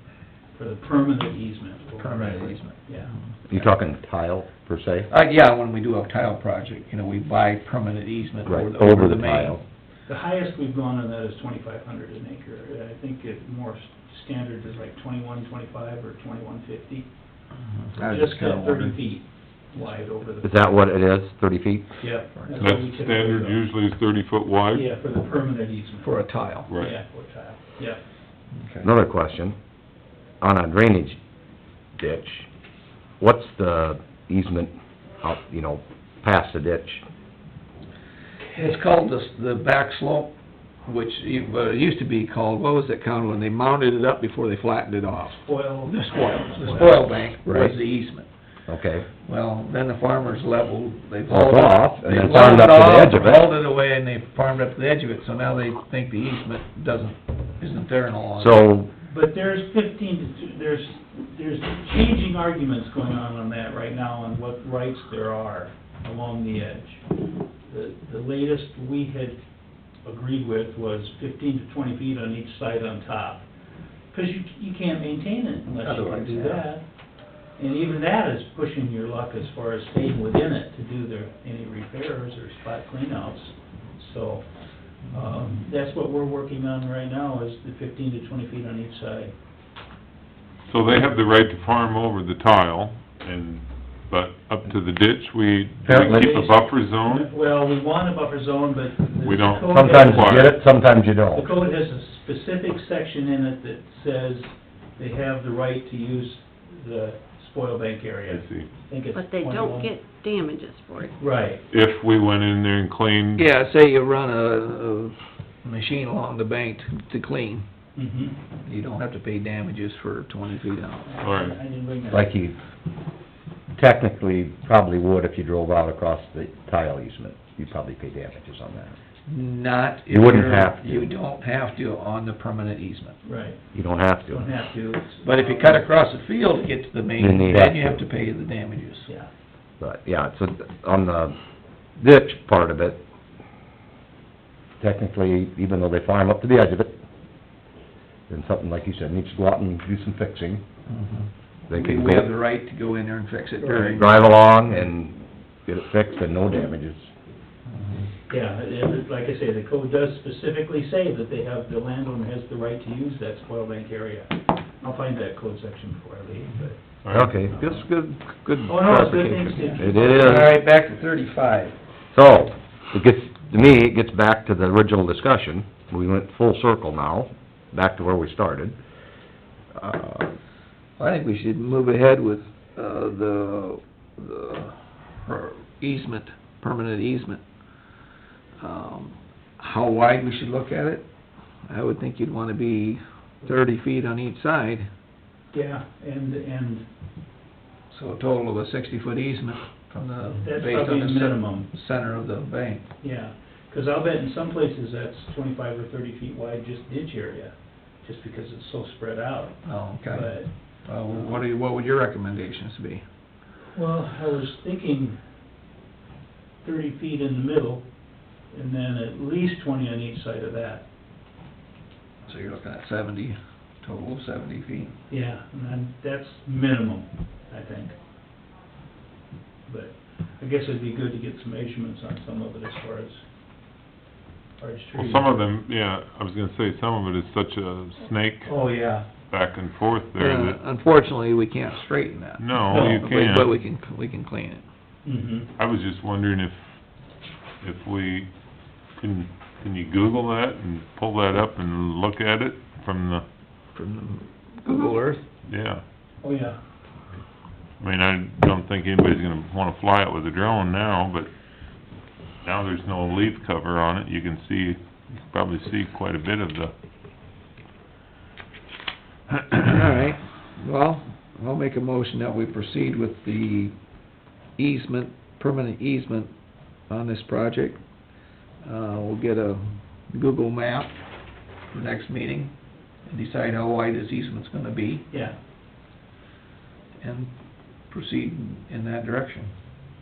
for the permanent easement. Permanent easement. Yeah. You talking tile per se? Uh, yeah, when we do a tile project, you know, we buy permanent easement over Right, the, over the main. tile. The highest we've gone on that is twenty-five hundred an acre. I think it more s- standard is like twenty-one, twenty-five, or twenty-one fifty. I was Just kinda got wondering. thirty feet wide over the. Is that what it is, thirty feet? Yep. That's what we typically standard, go. usually is thirty foot wide? Yeah, for the permanent easement. For a tile. Right. Yeah, for tile, yeah. Another question, on a drainage ditch, what's the easement out, you know, past the ditch? It's called the, s- the back slope, which, you- well, it used to be called, what was it called, when they mounted it up before they flattened it off? Spoil. The spoil, the spoil bank was Right. the easement. Okay, Well, then the farmers leveled, they Well, hauled it's it. off, and they it's farmed leveled up to the off, edge of it. Hauled it away and they farmed up to the edge of it, so now they think the easement doesn't, isn't there in all. so, But there's fifteen, to two- there's, there's changing arguments going on on that right now on what rights there are along the edge. The, the latest we had agreed with was fifteen to twenty feet on each side on top. Cause you, you can't maintain it unless you can Otherwise, do yeah. that. And even that is pushing your luck as far as staying within it to do the, any repairs or spot cleanouts. So, um, that's what we're working on right now, is the fifteen to twenty feet on each side. So they have the right to farm over the tile, and, but up to the ditch, we, do we Apparently- keep a buffer zone? Well, we want a buffer zone, but the We don't. code has- sometimes you get it, sometimes you The don't. code has a specific section in it that says they have the right to use the spoil bank I area. see. I think it's But they don't 21. get damages for it. Right, If we went in there and cleaned, Yeah, say you run a, a machine along the bank to clean, mhm. you don't have to pay damages for twenty feet out. All right. I didn't bring that. Like you technically probably would if you drove out across the tile easement, you'd probably pay damages on that. Not if You wouldn't you're- have to. You don't have to on the permanent easement. Right, You don't have don't to. have to. it's- But if you cut across the field to get to the Then you main, then you have have to pay the damages. Yeah, But, yeah, so on the ditch part of it, technically, even though they farm up to the edge of it, then something like you said, needs to go out and do some fixing, Mm-hmm. they We can we have the go right to go in there and fix it during. drive along and get it fixed and no damages. yeah, and it- like I say, the code does specifically say that they have, the landowner has the right to use that spoil bank area. I'll find that code section before I leave, but. all right, Okay, just good, good Oh, no, it's good things clarification. to- It All is. right, back to thirty-five. So, it gets, to me, it gets back to the original discussion. We went full circle now, back to where we started. Uh, I think we should move ahead with, uh, the, the per- easement, permanent easement. Um, how wide we should look at it? I would think you'd wanna be thirty feet on each side, Yeah, and, and so a total of a sixty-foot easement from the, That's based on probably the the minimum. cen- center of the bank. Yeah, 'cause I'll bet in some places that's twenty-five or thirty feet wide, just ditch area, just because it's so spread out. Oh, okay. But, Well, what are, you- what would your recommendations be? well, I was thinking thirty feet in the middle, and then at least twenty on each side of that. So you're looking at seventy, total of seventy feet. Yeah, and then that's minimum, I think. But I guess it'd be good to get some measurements on some of it as far as large well, trees. some of them, yeah, I was gonna say, some of it is such a snake Oh, yeah. back and forth there Yeah, that, Unfortunately, we can't straighten that. no, you No, can't. But we can, we can clean it. Mm-hmm. I was just wondering if, if we, can, can you Google that and pull that up and look at it from the, from Google Earth. yeah. Oh, yeah. I mean, I don't think anybody's gonna wanna fly it with a drone now, but now there's no leaf cover on it, you can see, you can probably see quite a bit of the... All right, well, I'll make a motion that we proceed with the easement, permanent easement on this project. Uh, we'll get a Google map for next meeting and decide how wide this easement's gonna be Yeah, and proceed in that direction.